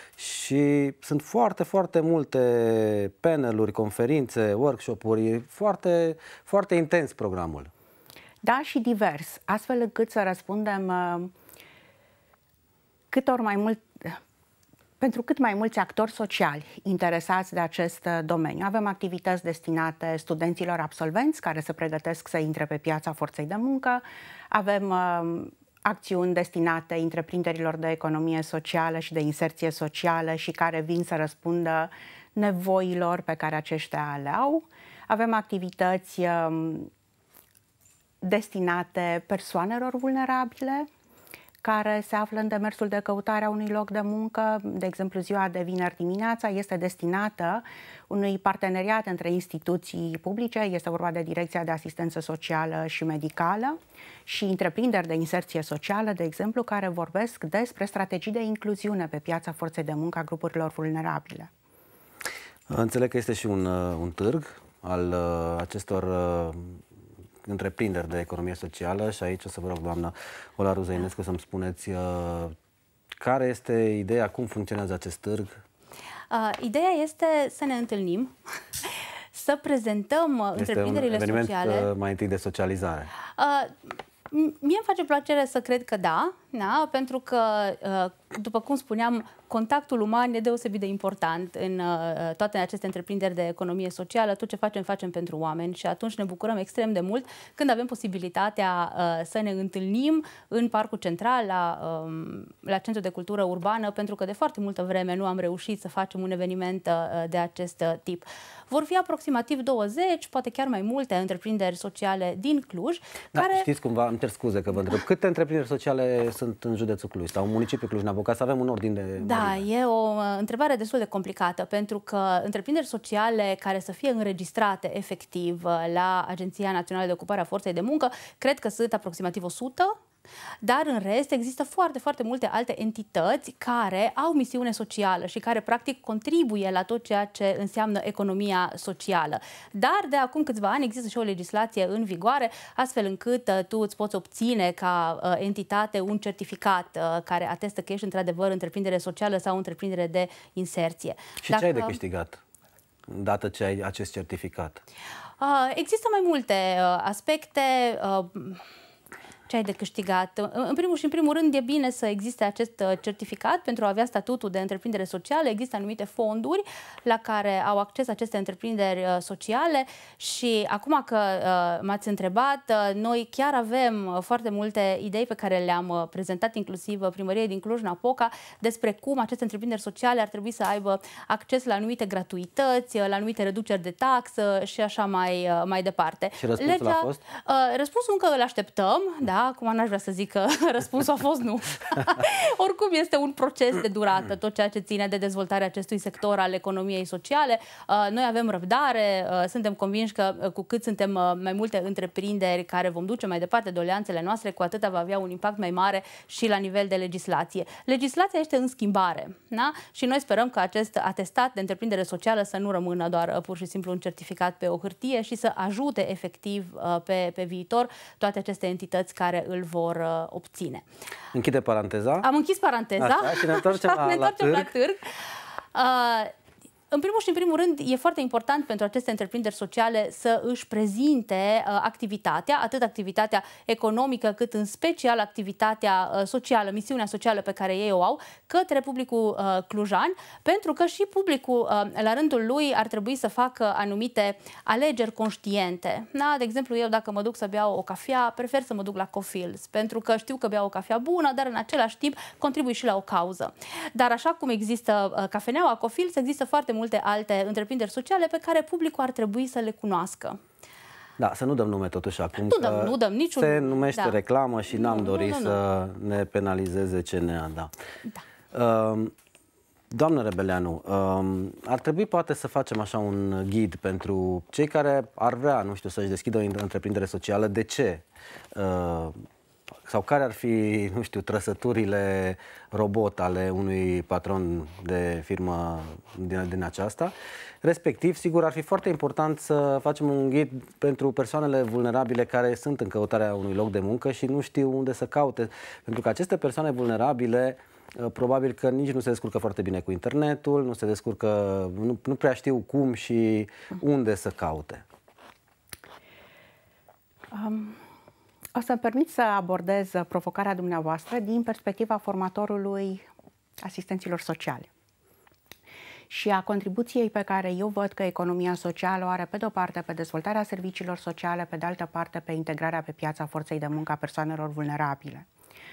și sunt foarte, foarte multe paneluri, conferințe, workshop-uri, foarte, foarte intens programul. Da, și divers, astfel încât să răspundem uh, cât ori mai mult, pentru cât mai mulți actori sociali interesați de acest uh, domeniu. Avem activități destinate studenților absolvenți care se pregătesc să intre pe piața forței de muncă, avem uh, acțiuni destinate întreprinderilor de economie socială și de inserție socială și care vin să răspundă nevoilor pe care aceștia le au. Avem activități um, destinate persoanelor vulnerabile, care se află în demersul de căutare a unui loc de muncă, de exemplu ziua de vineri dimineața, este destinată unui parteneriat între instituții publice, este vorba de Direcția de Asistență Socială și Medicală și întreprinderi de inserție socială, de exemplu, care vorbesc despre strategii de incluziune pe piața forței de muncă a grupurilor vulnerabile. Înțeleg că este și un, uh, un târg al uh, acestor uh, întreprinderi de economie socială și aici o să vă rog, doamna Ola Ruzăinescu, să-mi spuneți uh, care este ideea, cum funcționează acest târg? Uh, ideea este să ne întâlnim, să prezentăm uh, este întreprinderile un sociale. Uh, mai întâi de socializare. Uh, Mie îmi face plăcere să cred că da, da pentru că, uh, după cum spuneam, contactul uman e deosebit de important în uh, toate aceste întreprinderi de economie socială. Tot ce facem, facem pentru oameni și atunci ne bucurăm extrem de mult când avem posibilitatea uh, să ne întâlnim în Parcul Central, la, um, la Centrul de Cultură Urbană, pentru că de foarte multă vreme nu am reușit să facem un eveniment de acest tip. Vor fi aproximativ 20, poate chiar mai multe întreprinderi sociale din Cluj. Da, care... Știți cumva, îmi cer scuze că vă întreb, câte întreprinderi sociale sunt în județul Cluj sau în municipiul Cluj-Napoca? Să avem un ordin de... Da, e o uh, întrebare destul de complicată, pentru că întreprinderi sociale care să fie înregistrate efectiv uh, la Agenția Națională de Ocupare a Forței de Muncă, cred că sunt aproximativ 100 dar în rest există foarte, foarte multe alte entități care au misiune socială și care practic contribuie la tot ceea ce înseamnă economia socială. Dar de acum câțiva ani există și o legislație în vigoare, astfel încât uh, tu îți poți obține ca uh, entitate un certificat uh, care atestă că ești într-adevăr întreprindere socială sau întreprindere de inserție. Și Dacă... ce ai de câștigat? dată ce ai acest certificat? Uh, există mai multe uh, aspecte. Uh, ce ai de câștigat. În primul și în primul rând e bine să existe acest uh, certificat pentru a avea statutul de întreprindere socială. Există anumite fonduri la care au acces aceste întreprinderi uh, sociale și acum că uh, m-ați întrebat, noi chiar avem foarte multe idei pe care le-am prezentat inclusiv primăriei din Cluj-Napoca despre cum aceste întreprinderi sociale ar trebui să aibă acces la anumite gratuități, la anumite reduceri de taxă și așa mai, mai departe. Și răspunsul Legea, a fost? Răspunsul încă îl așteptăm, da, da, acum n-aș vrea să zic că răspunsul a fost nu. Oricum este un proces de durată, tot ceea ce ține de dezvoltarea acestui sector al economiei sociale. Uh, noi avem răbdare, uh, suntem convinși că uh, cu cât suntem mai multe întreprinderi care vom duce mai departe doleanțele noastre, cu atât va avea un impact mai mare și la nivel de legislație. Legislația este în schimbare da? și noi sperăm că acest atestat de întreprindere socială să nu rămână doar pur și simplu un certificat pe o hârtie și să ajute efectiv pe, pe viitor toate aceste entități care care îl vor uh, obține. Închide paranteza. Am închis paranteza. Așa, și ne întoarcem, la, ne întoarcem la, la târg. La târg. Uh, în primul și în primul rând, e foarte important pentru aceste întreprinderi sociale să își prezinte uh, activitatea, atât activitatea economică, cât în special activitatea uh, socială, misiunea socială pe care ei o au, către publicul uh, clujan, pentru că și publicul, uh, la rândul lui, ar trebui să facă anumite alegeri conștiente. Da? De exemplu, eu dacă mă duc să beau o cafea, prefer să mă duc la Cofils, pentru că știu că beau o cafea bună, dar în același timp contribui și la o cauză. Dar așa cum există uh, cafeneaua Cofils, există foarte multe alte întreprinderi sociale pe care publicul ar trebui să le cunoască. Da, să nu dăm nume totuși acum. Nu dăm, nu dăm niciun Se numește da. reclamă și n-am dorit nu, nu, să ne penalizeze CNA, da. da. Uh, Doamnă Rebeleanu, um, ar trebui poate să facem așa un ghid pentru cei care ar vrea, nu știu, să-și deschidă o întreprindere socială. De ce? Uh, sau care ar fi, nu știu, trăsăturile robot ale unui patron de firmă din, din aceasta. Respectiv, sigur, ar fi foarte important să facem un ghid pentru persoanele vulnerabile care sunt în căutarea unui loc de muncă și nu știu unde să caute. Pentru că aceste persoane vulnerabile uh, probabil că nici nu se descurcă foarte bine cu internetul, nu se descurcă, nu, nu prea știu cum și unde să caute. Um, o să-mi permit să abordez provocarea dumneavoastră din perspectiva formatorului asistenților sociale și a contribuției pe care eu văd că economia socială o are pe de-o parte pe dezvoltarea serviciilor sociale, pe de altă parte pe integrarea pe piața forței de muncă a persoanelor vulnerabile.